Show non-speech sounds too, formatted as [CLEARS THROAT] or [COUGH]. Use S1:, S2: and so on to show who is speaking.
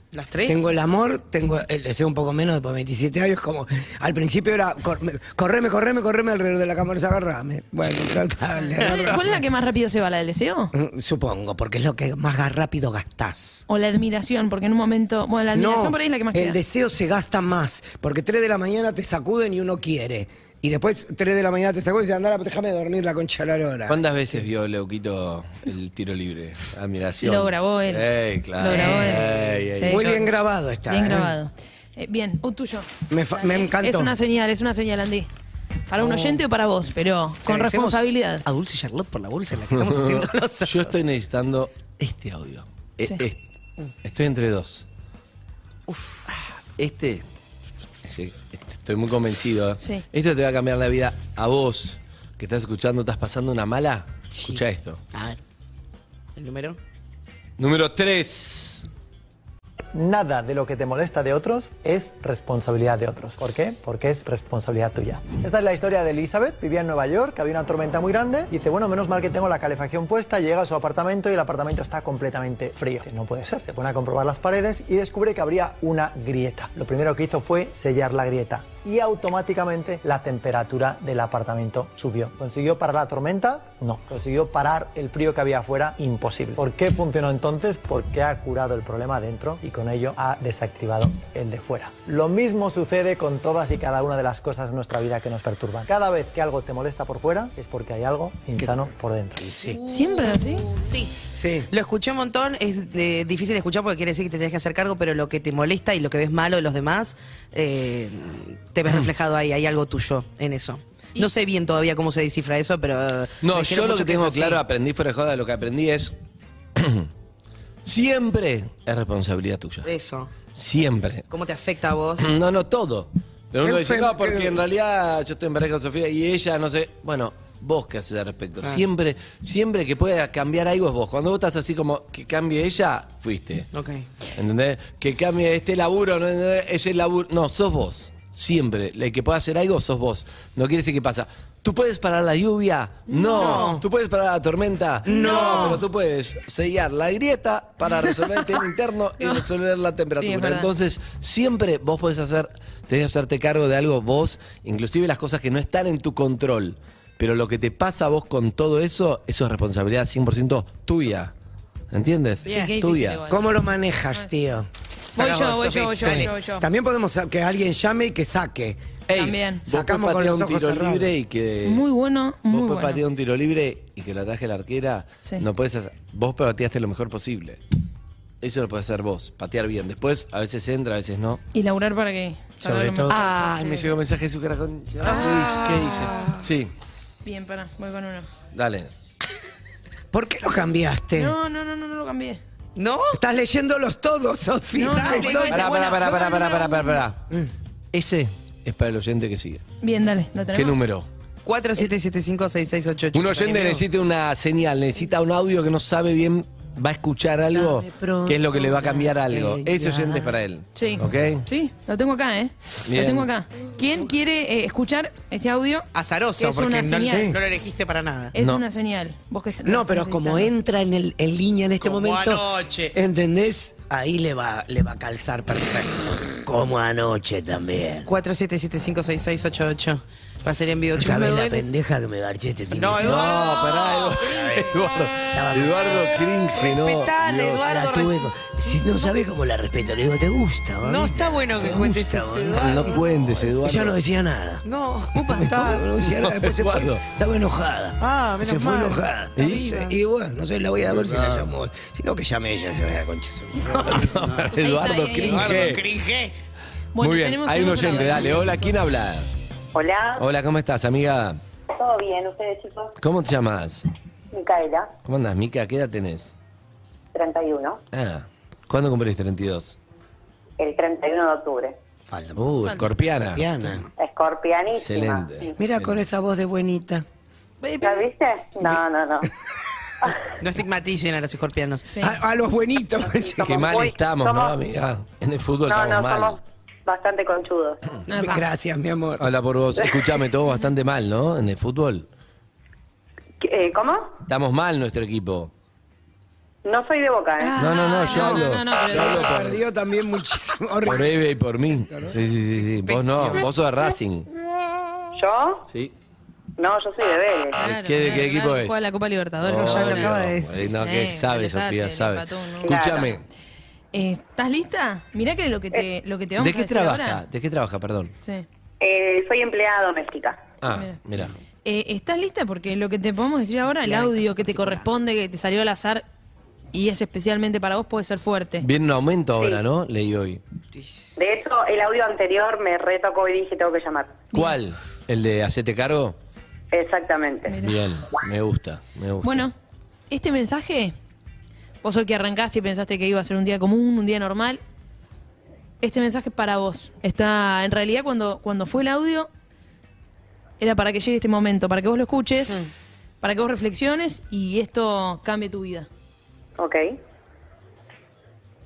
S1: Las tres.
S2: Tengo el amor, tengo el deseo un poco menos, después de 27 años, como al principio era cor- me- correme, correme, correme alrededor de la cámara, agarrame. Bueno,
S3: [LAUGHS]
S2: tratable,
S4: ¿Cuál es- ¿Cuál es la que más rápido se va? ¿La del deseo?
S2: Supongo, porque es lo que más ga- rápido gastás.
S4: ¿O la admiración? Porque en un momento. Bueno, la admiración por ahí es la que más
S2: el
S4: queda.
S2: deseo se gasta más, porque 3 de la mañana te sacuden y uno quiere. Y después 3 de la mañana te sacuden y andar, déjame dormir la concha de la lora.
S3: ¿Cuántas veces vio Leuquito el tiro libre? Admiración.
S4: Lo grabó él.
S3: Ey, claro.
S4: Lo grabó él.
S3: Ey, ey.
S4: Sí.
S2: Muy
S4: yo-
S2: bien grabado está.
S4: Bien
S2: ¿eh?
S4: grabado. Eh, bien, un tuyo.
S2: Me fa- me
S4: Dale.
S2: encantó.
S4: Es una señal, es una señal, Andy. Para un oyente o para vos, pero con
S1: Agradecemos
S4: responsabilidad.
S1: A Dulce Charlotte por la bolsa en la que
S3: [LAUGHS]
S1: estamos haciendo los Eh,
S3: Yo estoy necesitando este audio. E-
S4: Sí.
S3: e- estoy entre dos. Uf. Este Sí, estoy muy convencido. ¿eh?
S4: Sí.
S3: Esto te va a cambiar la vida a vos, que estás escuchando, estás pasando una mala.
S1: Sí.
S3: Escucha esto.
S1: A ver. ¿El número?
S3: Número 3.
S5: Nada de lo que te molesta de otros es responsabilidad de otros. ¿Por qué? Porque es responsabilidad tuya. Esta es la historia de Elizabeth. Vivía en Nueva York, había una tormenta muy grande. Dice, bueno, menos mal que tengo la calefacción puesta. Llega a su apartamento y el apartamento está completamente frío. Dice, No puede ser. Se pone a comprobar las paredes y descubre que habría una grieta. Lo primero que hizo fue sellar la grieta. Y automáticamente la temperatura del apartamento subió. ¿Consiguió parar la tormenta? No. ¿Consiguió parar el frío que había afuera? Imposible. ¿Por qué funcionó entonces? Porque ha curado el problema adentro y con ello ha desactivado el de fuera. Lo mismo sucede con todas y cada una de las cosas en nuestra vida que nos perturban. Cada vez que algo te molesta por fuera es porque hay algo insano por dentro.
S4: ¿Siempre así?
S1: Sí.
S2: Sí.
S1: Lo escuché un montón, es eh, difícil de escuchar porque quiere decir que te tenés que hacer cargo, pero lo que te molesta y lo que ves malo de los demás, eh, te
S2: Mm.
S1: ves reflejado ahí, hay algo tuyo en eso. No sé bien todavía cómo se descifra eso, pero... eh,
S3: No,
S1: me dijeron
S3: yo lo
S1: mucho
S3: que tengo
S1: es así.
S3: claro, aprendí fuera de joda, lo que aprendí es. [CLEARS THROAT] siempre es responsabilidad tuya.
S1: Eso,
S3: Siempre.
S1: cómo te afecta a vos.
S3: No, no, todo. Pero
S2: Qué
S3: uno dice,
S2: enfermo,
S3: no, porque
S2: qué-
S3: en realidad yo estoy en pareja con Sofía y ella, no sé. Bueno, vos qué haces al
S1: Ah.
S3: respecto. Siempre, siempre que pueda cambiar algo es vos. Cuando vos estás así como que cambie ella, fuiste.
S1: Ok.
S3: ¿Entendés? Que cambie este laburo, no ¿Entendés? es el laburo. No, sos vos. Siempre. El que pueda hacer algo, sos vos. No quiere decir que pasa. ¿Tú puedes parar la lluvia? No. ¿Tú puedes parar la tormenta? No. Pero tú puedes sellar la grieta para resolver el tema interno y resolver la
S4: Sí, es
S3: temperatura.
S4: verdad.
S3: Entonces, siempre vos podés hacer, tenés que hacerte cargo de algo vos, inclusive las cosas que no están en tu control. Pero lo que te pasa a vos con todo eso, eso es responsabilidad 100% tuya. ¿Entiendes?
S4: Sí, qué difícil
S3: tuya.
S4: igual.
S2: ¿Cómo lo manejas, tío?
S4: Voy
S1: Sacamos
S4: yo, voy
S1: a
S4: yo, voy yo, voy
S1: Sofía.
S4: yo, voy yo.
S2: También podemos sa- que alguien llame y que saque.
S3: Ey,
S4: También.
S3: vos
S2: Sacamos
S3: podés
S2: con los
S3: patear un
S2: ojos
S3: tiro
S2: cerrados.
S3: libre y que
S4: Muy bueno, muy
S3: vos podés
S4: bueno.
S3: patear un tiro libre y que lo ataje la arquera.
S4: Sí.
S3: No puedes hacer, vos pateaste lo mejor posible. Eso lo puedes hacer vos, patear bien. Después a veces entra, a veces no.
S4: Y laburar para que. para
S2: Sobre
S4: lo
S2: todo-
S4: mejor.
S3: Ay, me
S4: Sí.
S3: llegó un mensaje de su cara con
S4: Ah.
S3: ¿Qué hice? Sí,
S4: Bien, pará, voy con uno.
S3: dale.
S2: ¿Por qué lo cambiaste?
S4: No, no, no, no, no lo cambié.
S1: ¿No?
S2: Estás leyéndolos todos, Sofía.
S4: No, no,
S2: Dale,
S4: bueno,
S2: Sofía.
S4: bueno.
S3: Pará, pará, pará, pará,
S4: bueno,
S3: pará,
S4: bueno,
S3: pará, pará, pará. Ese es para el oyente que sigue.
S4: Bien, dale, lo Mm. tenemos.
S3: ¿Qué número?
S1: 4775-6688.
S3: Un oyente necesita una señal, necesita un audio que no sabe bien, va a escuchar algo,
S2: Dame pronto
S3: que es lo que le va a cambiar
S2: una
S3: algo. Ese
S2: señal.
S3: oyente es para él.
S4: Sí.
S3: ¿Ok?
S4: Sí, lo tengo acá, ¿eh?
S3: Bien.
S4: Lo tengo acá. ¿Quién quiere eh, escuchar este audio?
S2: Azaroso,
S4: Es una
S2: porque no,
S4: señal.
S2: no lo elegiste para nada.
S4: Es
S3: No.
S4: una señal. Vos que est-
S2: No, pero como
S4: necesitando.
S2: entra en, el, en línea en este
S5: Como
S2: momento,
S5: anoche.
S2: ¿entendés? Ahí le va, le va a calzar perfecto. Como anoche también.
S1: 4775-6688. Va a ser en vivo. Chicos, me
S2: ¿Sabes la
S1: duele.
S2: pendeja que me garché este fin
S5: No,
S2: de
S3: No,
S2: semana?
S3: pará, Eduardo. Eduardo, Eduardo cringe, no.
S1: Respetale,
S3: Dios.
S1: Eduardo.
S2: La tuve con- Si no sabes cómo la respeto, le digo, ¿te gusta? mamita?
S1: está bueno que
S2: ¿Te
S1: cuentes
S2: gusta,
S1: eso,
S2: mamita?
S1: Eduardo.
S3: No cuentes, Eduardo.
S2: Ella no decía nada.
S1: No,
S2: No, no decía [LAUGHS] nada, después se fue.
S3: Eduardo.
S2: Estaba enojada.
S1: Ah, menos
S2: Se fue
S1: mal.
S2: enojada.
S3: ¿Y?
S2: ¿Y? bueno, no sé, la voy a ver si la llamo. Si no, que llame ella, se vaya a concha. su [LAUGHS] madre.
S3: No, pará,
S4: ahí,
S3: Eduardo
S4: ahí.
S3: cringe.
S4: Bueno,
S3: Muy bien,
S4: tenemos-
S3: hay un
S4: tenemos Ah.
S3: oyente,
S4: otra
S3: dale.
S4: vez.
S3: Hola, ¿quién habla?
S6: Hola,
S3: Hola, ¿cómo estás, amiga?
S6: ¿todo bien? ¿Ustedes, chicos?
S3: ¿Cómo te llamas?
S6: Micaela,
S3: ¿Cómo andas, Mica? ¿Qué edad tenés?
S6: 31,
S3: Ah, ¿cuándo cumplís 32?
S6: el 31 de octubre.
S2: Falta.
S3: Uh, escorpiana.
S2: Diana.
S6: Escorpianísima.
S3: Excelente.
S2: Mira con esa voz de buenita.
S6: ¿La viste? No, no, no.
S1: No estigmaticen a los escorpianos.
S4: Sí.
S2: A, a los
S1: [LAUGHS]
S2: buenitos.
S3: Qué mal
S6: muy-
S3: estamos, ¿no,
S6: somos-
S3: amiga? En el fútbol
S6: No, no,
S3: estamos mal.
S6: somos bastante conchudos.
S4: Ah,
S2: Gracias, mi amor.
S3: Habla por vos. Escuchame, todo bastante mal, ¿no? En el fútbol.
S6: [LAUGHS] Eh, ¿Cómo?
S3: Estamos mal nuestro equipo.
S6: No soy de Boca,
S4: Ah.
S6: ¿eh?
S3: No, no, no, yo
S4: no,
S3: hablo.
S4: no, no, pero-
S3: yo hablo por-
S2: Perdió también muchísimo.
S3: por,
S2: Horrible.
S3: Eve y por mí. Sí, sí, sí. sí. Vos no, vos sos de Racing.
S6: ¿Yo?
S3: Sí.
S6: No, yo soy de Vélez.
S4: Claro,
S3: Ah, ¿Qué-
S4: claro,
S3: qué equipo
S4: claro,
S3: es?
S4: Juega la Copa Libertadores.
S3: Oh,
S2: ya lo
S4: ahora.
S2: acaba de
S3: no,
S2: decir.
S3: No, que
S4: Sí,
S3: sabe,
S4: le sabe,
S3: Sofía,
S4: le
S3: sabe.
S4: empató uno.
S3: Escúchame,
S4: Eh, ¿Estás lista? Mirá que lo que te, lo que te vamos
S3: ¿de
S4: a
S3: qué
S4: decir
S3: trabaja?
S4: ahora-
S3: ¿De qué trabaja, perdón?
S4: Sí.
S6: Eh, soy empleada doméstica.
S3: Ah,
S4: Mira.
S3: mira.
S4: Eh, ¿Estás lista? Porque lo que te podemos decir ahora, el
S1: Claro,
S4: audio
S1: caso
S4: que te
S1: particular.
S4: corresponde, que te salió al azar y es especialmente para vos, puede ser fuerte.
S3: Viene un aumento ahora, ¿no? Leí hoy.
S6: De hecho, el audio anterior me retocó y dije, tengo que llamar.
S3: ¿Cuál? ¿El de hacete cargo?
S6: Exactamente.
S3: Bien, me gusta, me gusta.
S4: Bueno, este mensaje, vos hoy que arrancaste y pensaste que iba a ser un día común, un día normal, este mensaje es para vos. Está, en realidad, cuando, cuando fue el audio, era para que llegue este momento, para que vos lo escuches, para que vos reflexiones y esto cambie tu vida.
S6: Ok.